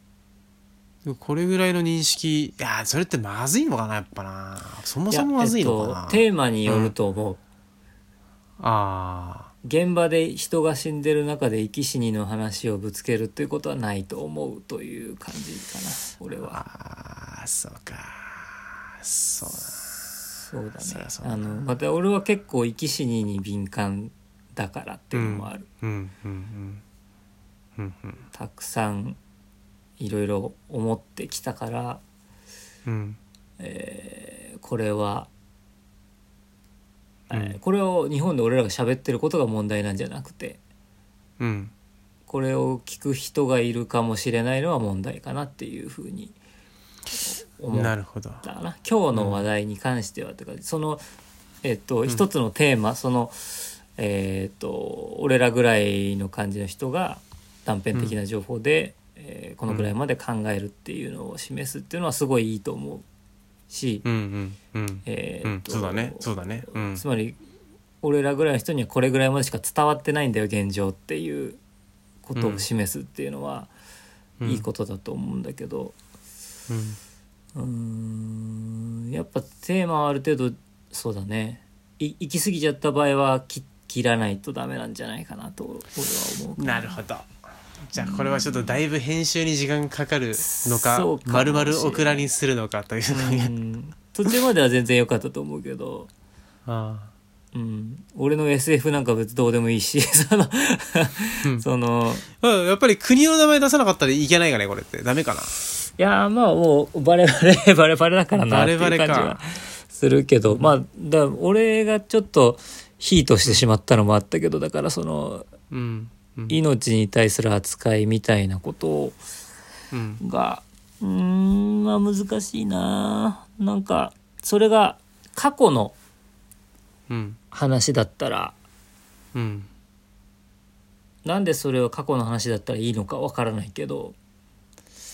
これぐらいの認識いやーそれってまずいのかなやっぱなそもそもまずいのかやえなっ、とテーマによると思う、あ現場で人が死んでる中で生き死にの話をぶつけるということはないと思うという感じかな俺ーはあーそうかそうそうだそりねゃそうだあのまた俺は結構生き死にに敏感だからっていうのもある、だうんうんうんうんたくさんいろいろ思ってきたからうんこれは、うんえーこれを日本で俺らが喋ってることが問題なんじゃなくてうんこれを聞く人がいるかもしれないのは問題かなっていうふうにう思んっなるほどだな今日の話題に関してはというかそのえっと一つのテーマ、そのえっと俺らぐらいの感じの人が断片的な情報で、えーこのぐらいまで考えるっていうのを示すっていうのはすごいいいと思うし、うんうんうんえうーんっとそうだねそうだねうんつまり俺らぐらいの人にはこれぐらいまでしか伝わってないんだよ現状っていうことを示すっていうのは、うんいいことだと思うんだけど。うんうーんやっぱテーマはある程度そうだねい行き過ぎちゃった場合は切切らないとダメなんじゃないかなと俺は思うなるほどじゃあこれはちょっとだいぶ編集に時間かかるのかそうかもし丸れない々オクラにするのかといううん途中までは全然良かったと思うけど、あうん、俺の SF なんか別にどうでもいいし そのうんそのあうんやっぱり国の名前出さなかったらいけないかねこれってダメかないやーまあもうバレバレ バレバレだからなっていうバレ感バレじかはするけどまあだ俺がちょっと非としてしまったのもあったけどだからそのうんうん命に対する扱いみたいなことうんがうーんまあ難しいななんかそれが過去のうん話だったらうんなんでそれは過去の話だったらいいのかわからないけど